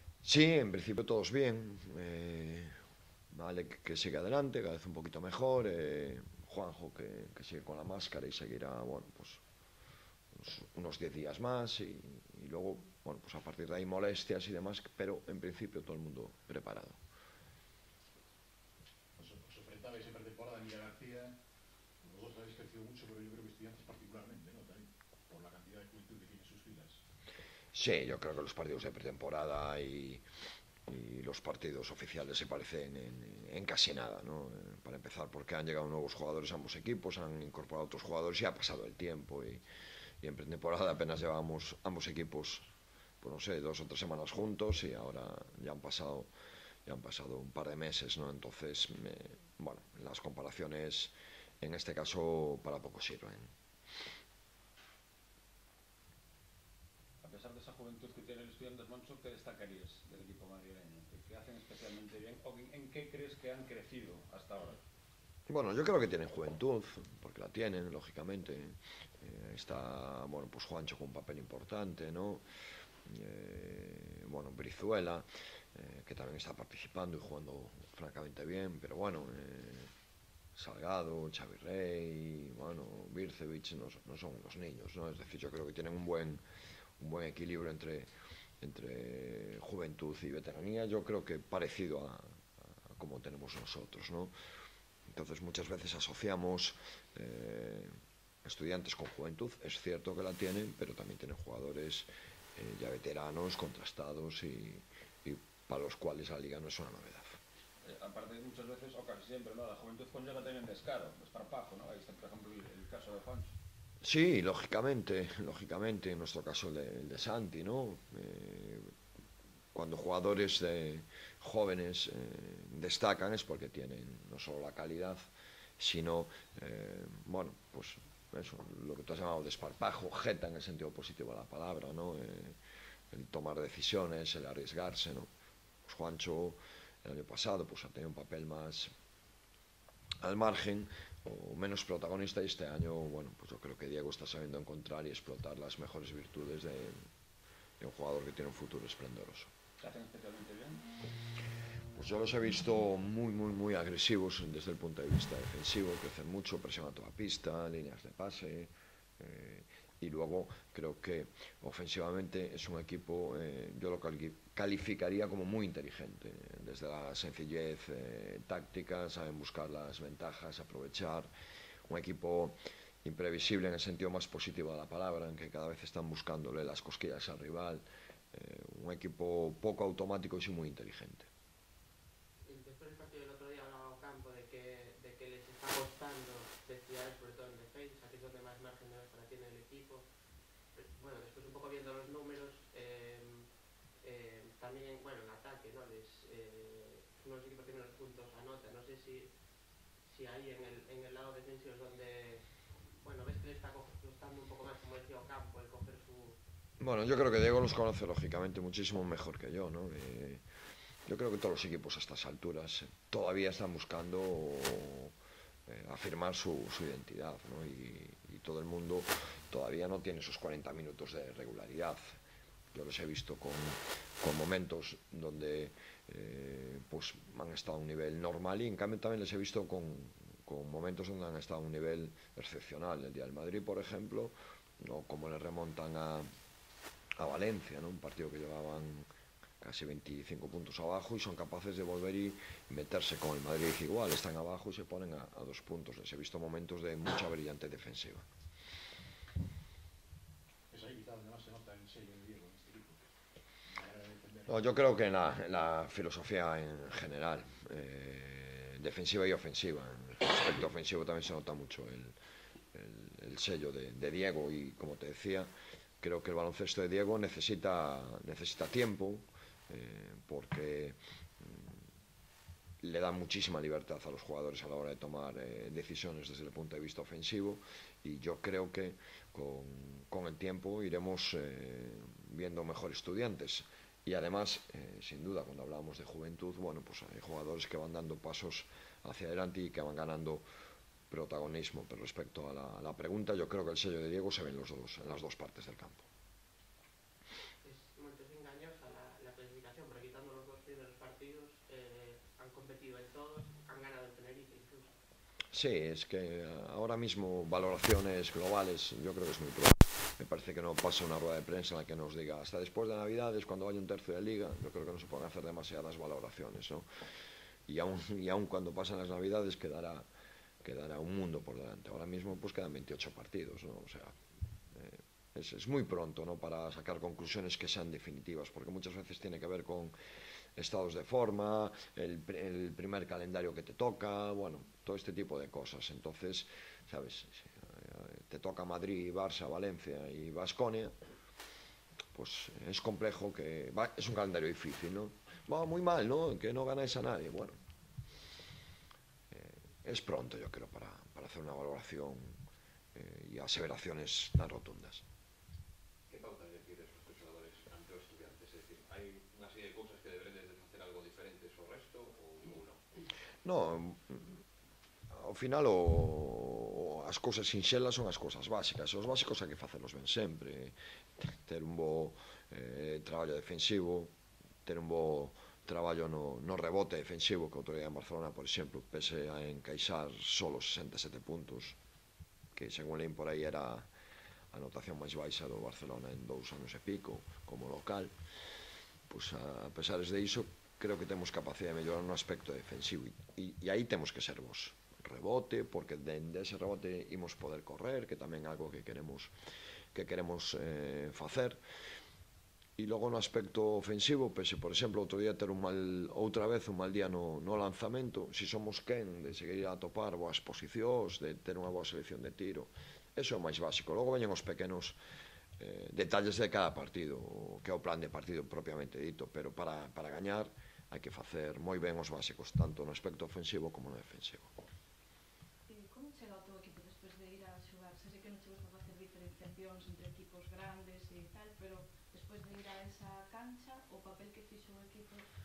Sí, en principio todos bien. Eh, vale, que, sigue adelante, cada vez un poquito mejor. Eh, Juanjo que, que, sigue con la máscara y seguirá, bueno, pues unos 10 días más y, y, luego, bueno, pues a partir de ahí molestias y demás, pero en principio todo el mundo preparado. Os, enfrentabais en pretemporada a García, vosotros habéis crecido mucho, pero yo creo que estudiantes particularmente, ¿no? También por la cantidad de juventud que tiene sus filas. Sí, yo creo que los partidos de pretemporada y, los partidos oficiales se parecen en, casi nada, ¿no? Para empezar, porque han llegado nuevos jugadores a ambos equipos, han incorporado otros jugadores y ha pasado el tiempo. Y, en pretemporada apenas llevábamos ambos equipos, pues no sé, dos o tres semanas juntos y ahora ya han pasado, ya han pasado un par de meses, ¿no? Entonces, bueno, las comparaciones en este caso para poco sirven. A pesar de esa juventud que tiene el estudiante Moncho, ¿qué destacarías del equipo madrileño? ¿Qué hacen especialmente bien? ¿O en qué crees que han crecido hasta ahora? Bueno, yo creo que tienen juventud, porque la tienen, lógicamente. Eh, está, bueno, pues Juancho con un papel importante, ¿no? Eh, bueno, Brizuela, eh, que también está participando y jugando francamente bien, pero bueno, eh, Salgado, Xavi Rey, bueno, Bircevic no, no, son unos niños, ¿no? Es decir, yo creo que tienen un buen, un buen equilibrio entre, entre juventud y veteranía, yo creo que parecido a, a como tenemos nosotros, ¿no? Entonces muchas veces asociamos eh, estudiantes con juventud, es cierto que la tienen, pero también tienen jugadores eh, ya veteranos, contrastados y, para los cuales la liga no es una novedad. Eh, aparte muchas veces, o casi siempre, la juventud conlleva también descaro, desparpajo, ¿no? ahí está por ejemplo el, el caso de Juancho. Sí, lógicamente, lógicamente, en nuestro caso el de, el de Santi, ¿no? Eh, cuando jugadores jóvenes eh, destacan es porque tienen no solo la calidad, sino, eh, bueno, pues eso, lo que tú has llamado desparpajo, jeta en el sentido positivo de la palabra, ¿no? El tomar decisiones, el arriesgarse, ¿no? Pues Juancho el año pasado pues ha tenido un papel más al margen o menos protagonista y este año, bueno, pues yo creo que Diego está sabiendo encontrar y explotar las mejores virtudes de, de un jugador que tiene un futuro esplendoroso. ¿Se hacen especialmente bien? Pues yo los he visto muy, muy, muy agresivos desde el punto de vista defensivo, crecen mucho, presión a toda pista, líneas de pase. Eh, y luego creo que ofensivamente es un equipo, eh, yo lo calificaría como muy inteligente, desde la sencillez eh, táctica, saben buscar las ventajas, aprovechar, un equipo imprevisible en el sentido más positivo de la palabra, en que cada vez están buscándole las cosquillas al rival, eh, un equipo poco automático y sí muy inteligente. Después del partido del otro día hablaba Ocampo de que, de que les está costando especial, sobre todo en defensa, que es donde más margen de mejora tiene el equipo. Bueno, después un poco viendo los números, eh, eh, también, bueno, en ataque, ¿no? Les, eh, uno de los equipos que menos puntos anota. No sé si, si ahí en el, en el lado defensivo es donde, bueno, ves que le está costando un poco más, como decía Ocampo, el coger su, Bueno, yo creo que Diego los conoce lógicamente muchísimo mejor que yo, ¿no? Eh, yo creo que todos los equipos a estas alturas todavía están buscando eh, afirmar su, su identidad, ¿no? Y, todo el mundo todavía no tiene esos 40 minutos de regularidad. Yo los he visto con, con momentos donde eh, pues han estado a un nivel normal y en cambio también les he visto con, con momentos donde han estado a un nivel excepcional. El día del Madrid, por ejemplo, ¿no? como le remontan a, a Valencia, ¿no? un partido que llevaban casi 25 puntos abajo y son capaces de volver y meterse con el Madrid igual, están abajo y se ponen a, a dos puntos. Les he visto momentos de mucha brillante defensiva. Este. No, yo creo que en la, en la filosofía en general, eh, defensiva y ofensiva. En el aspecto ofensivo también se nota mucho el, el, el sello de, de Diego y, como te decía, creo que el baloncesto de Diego necesita, necesita tiempo eh, porque mm, le da muchísima libertad a los jugadores a la hora de tomar eh, decisiones desde el punto de vista ofensivo y yo creo que con, el tiempo iremos eh, viendo mejores estudiantes y además, sin duda, cuando hablamos de juventud, bueno, pues hay jugadores que van dando pasos hacia adelante y que van ganando protagonismo. Pero respecto a la, a la, pregunta, yo creo que el sello de Diego se ve en, los dos, en las dos partes del campo. competido en todos, han ganado el Tenerife incluso. Sí, es que eh, ahora mismo valoraciones globales yo creo que es muy probable. Me parece que no pasa una rueda de prensa en la que nos diga hasta después de Navidades, cuando vaya un tercio de liga, yo creo que no se pueden hacer demasiadas valoraciones. ¿no? Y, aún, y aún cuando pasen las Navidades quedará, quedará un mundo por delante. Ahora mismo pues quedan 28 partidos, ¿no? o sea, eh, es, es, muy pronto ¿no? para sacar conclusiones que sean definitivas, porque muchas veces tiene que ver con estados de forma, el, el, primer calendario que te toca, bueno, todo este tipo de cosas. Entonces, ¿sabes? Te toca Madrid, Barça, Valencia y Vasconia, pues es complejo que... Va, es un calendario difícil, ¿no? Va muy mal, ¿no? Que no ganáis a nadie. Bueno, eh, es pronto, yo creo, para, hacer una valoración eh, y aseveraciones tan rotundas. No, ao final o, o as cousas sinxelas son as cousas básicas, os básicos hai que facelos ben sempre, ter un bo eh, traballo defensivo, ter un bo traballo no, no rebote defensivo que autoridade en Barcelona, por exemplo, pese a encaixar só 67 puntos, que según leín por aí era a anotación máis baixa do Barcelona en dous anos e pico como local, pois a, a de iso creo que temos capacidade de mellorar no aspecto defensivo e, e aí temos que ser vos rebote, porque dende ese rebote imos poder correr, que tamén algo que queremos que queremos eh, facer. E logo no aspecto ofensivo, pese, por exemplo, outro día ter un mal outra vez un mal día no, no lanzamento, se si somos quen de seguir a topar boas posicións, de ter unha boa selección de tiro, eso é o máis básico. Logo veñen os pequenos eh, detalles de cada partido, que é o plan de partido propiamente dito, pero para, para gañar hai que facer moi ben os básicos, tanto no aspecto ofensivo como no defensivo. E como chega o teu equipo despois de ir a xogar? Xa sei que non chegas a facer diferenciacións entre equipos grandes e tal, pero despois de ir a esa cancha, o papel que fixo o equipo